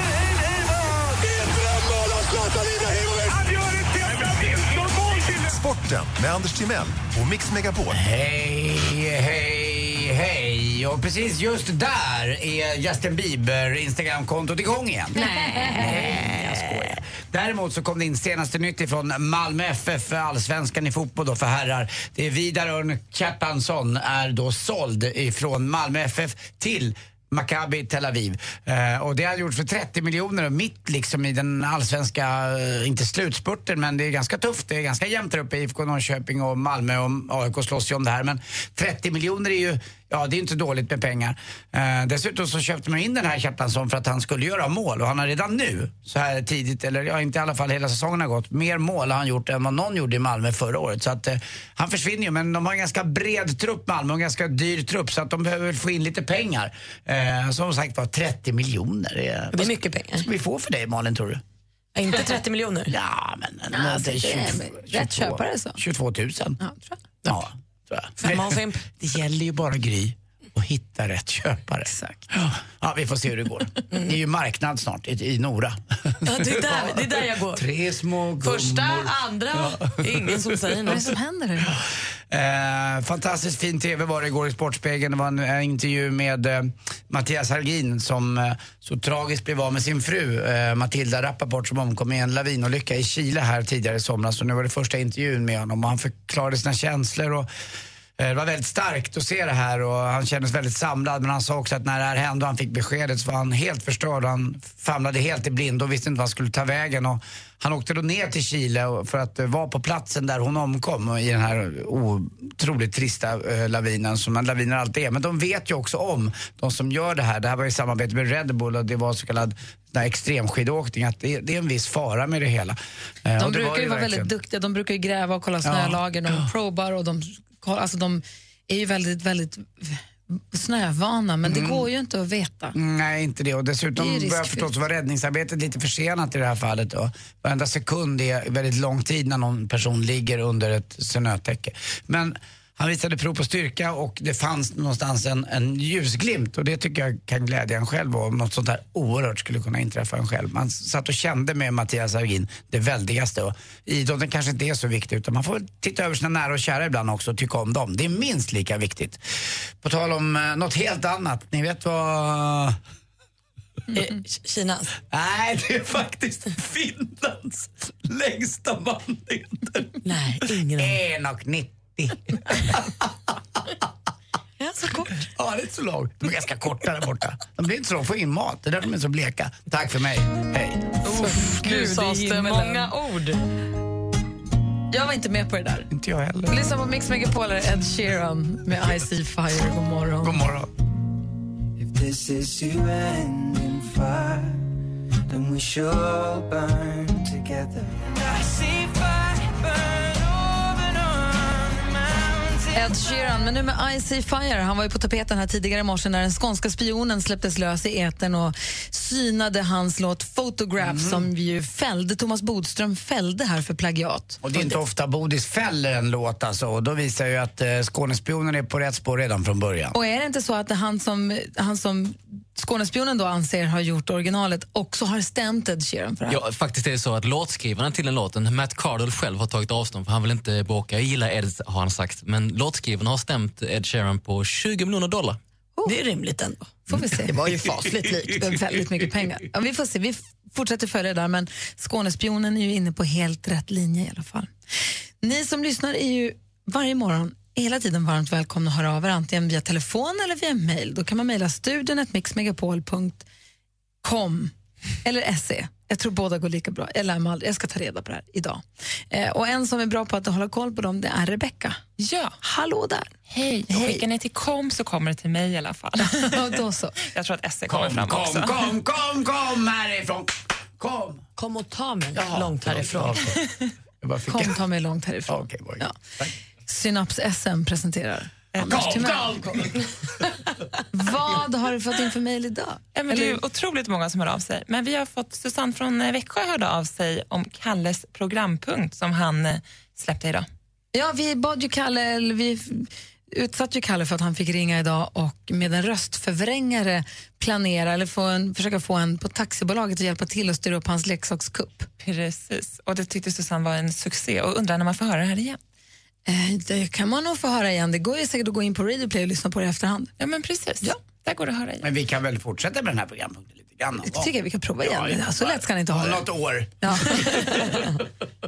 Sporten med Anders Timell och Mix Megapol. Hej, hej, hej. Och precis just där är Justin Bieber Instagramkontot igång igen. Nej, jag skojar. Däremot så kom det in senaste nytt ifrån Malmö FF, för allsvenskan i fotboll då för herrar. Det är Vidar Örn Kjartansson är då såld ifrån Malmö FF till Maccabi Tel Aviv. Eh, och det har gjort för 30 miljoner och mitt liksom i den allsvenska, eh, inte slutspurten, men det är ganska tufft. Det är ganska jämnt där uppe. IFK Norrköping och Malmö och AIK slåss ju om det här. Men 30 miljoner är ju, ja det är inte dåligt med pengar. Eh, dessutom så köpte man in den här Kjartansson för att han skulle göra mål och han har redan nu, så här tidigt, eller ja inte i alla fall hela säsongen har gått, mer mål har han gjort än vad någon gjorde i Malmö förra året. Så att eh, han försvinner ju, men de har en ganska bred trupp Malmö och en ganska dyr trupp så att de behöver väl få in lite pengar. Eh, som sagt var 30 miljoner. Det är mycket pengar. Ska vi få för dig Malin tror du? Ja, Inte 30 miljoner. Ja, men, Ja, alltså, det är rätt köpare, alltså. så. 22 000. Ja, tror jag. Ja, tror jag. Femma och fimp. Det gäller ju bara Gry att hitta rätt köpare. Exakt. Ja, vi får se hur det går. Det är ju marknad snart i, i Nora. det, är där, det är där jag går. Tre små gummor. Första, andra, det är ingen som säger något. Vad är det som händer? nu? Eh, fantastiskt fin TV var det igår i Sportspegeln. Det var en eh, intervju med eh, Mattias Hargin som eh, så tragiskt blev av med sin fru eh, Matilda Rappaport som omkom i en lavinolycka i Chile här tidigare i somras. Och nu var det första intervjun med honom och han förklarade sina känslor. Och eh, det var väldigt starkt att se det här och han kändes väldigt samlad men han sa också att när det här hände och han fick beskedet så var han helt förstörd. Han famlade helt i blindo och visste inte vad han skulle ta vägen. Och han åkte då ner till Chile och- för att eh, vara på platsen där hon omkom och i den här otroligt trista eh, lavinen som en laviner alltid är. Men de vet ju också om, de som gör det här, det här var i samarbete med Red Bull och det var så kallad den här extremskidåkning, att det, det är en viss fara med det hela. Eh, och det De var brukar ju vara verkligen. väldigt duktiga. De brukar ju gräva och kolla Ja. snölager. De probar och de, koll- alltså de är ju väldigt, väldigt snövana. Men det Mm. går ju inte att veta. Nej, inte det. Och Det är dessutom, riskfyllt. vad jag förstått, så var räddningsarbetet lite försenat i det här fallet. Då. Varenda sekund är väldigt lång tid när någon person ligger under ett snötäcke. Men han visade prov på styrka och det fanns någonstans en, en ljusglimt och det tycker jag kan glädja en själv om något sånt här oerhört skulle kunna inträffa en själv. Man satt och kände med Mattias Hargin det väldigaste. Och idrotten kanske inte är så viktig utan man får väl titta över sina nära och kära ibland också och tycka om dem. Det är minst lika viktigt. På tal om eh, något helt annat, ni vet vad Eh, Kinas? Nej, det är faktiskt Finlands längsta mandeln. Nej, ingen 1,90. alltså så kort. Ja, det är inte så lång. De är ganska korta där borta. De blir inte så långa, får in mat. Det är därför de är så bleka. Tack för mig. Hej. Gud, sades det många ord. Jag var inte med på det där. Inte jag heller. Lyssna på Mix Megapol här, Ed Sheeran med I See Fire. God morgon. God morgon. If this is you ending fire, then we shall burn together. I see fire burn over and on the mountain. Ed Sheeran, men nu med I See Fire. Han var ju på tapeten här tidigare i morse när den skånska spionen släpptes lös i etern och synade hans låt Photograph Mm. som ju fällde, Thomas Bodström fällde här för plagiat. Och det är inte ofta Bodis fäller en låt alltså. Och då visar ju att eh, Skånespionen är på rätt spår redan från början. Och är det inte så att det han som, han som Skånespionen då anser har gjort originalet också har stämt Ed Sheeran för det här? Ja, faktiskt är det så att låtskrivaren till den låten, Matt Cardle själv har tagit avstånd för han vill inte bråka. Jag gillar Ed, har han sagt. Men låtskrivaren har stämt Ed Sheeran på 20 miljoner dollar. Det är rimligt ändå. Får vi se. Det var ju fasligt likt. Det är väldigt mycket pengar. Ja, vi får se. Vi f- fortsätter följa det där, men Skånespionen är ju inne på helt rätt linje i alla fall. Ni som lyssnar är ju varje morgon hela tiden varmt välkomna att höra av er antingen via telefon eller via mail. Då kan man mejla studion mixmegapol.com eller se. Jag tror båda går lika bra. Jag lär mig aldrig. Jag ska ta reda på det här idag. Eh, och en som är bra på att hålla koll på dem, det är Rebecca. Ja. Hallå där. Hej, Hej. skickar ni till kom så kommer det till mig i alla fall. då så. Jag tror att SE kommer fram också. kom, kom härifrån! Kom! Kom och ta mig långt härifrån. Kom, ta mig långt härifrån. ja. Synaps-SM presenterar Anders kom, Timell. Eh, Vad har du fått in för mejl idag? Ja, men det är ju otroligt många som hör av sig. Men vi har fått Susanne från eh, Växjö hörde av sig om Kalles programpunkt som han eh, släppte idag. Ja, vi bad ju Kalle, eller vi f- utsatte ju Kalle för att han fick ringa idag och med en röstförvrängare planera eller få en, försöka få en på taxibolaget att hjälpa till att styra upp hans leksakskupp. Precis, och det tyckte Susanne var en succé och undrar när man får höra det här igen. Eh, Det kan man nog få höra igen. Det går ju säkert att gå in på Radio Play och lyssna på det i efterhand. Ja, men precis. Där går det att höra igen. Men vi kan väl fortsätta med den här programpunkten lite grann? någon Jag tycker gång? jag vi kan prova igen. Ja, ja. så lätt ska han inte ha det. Något år.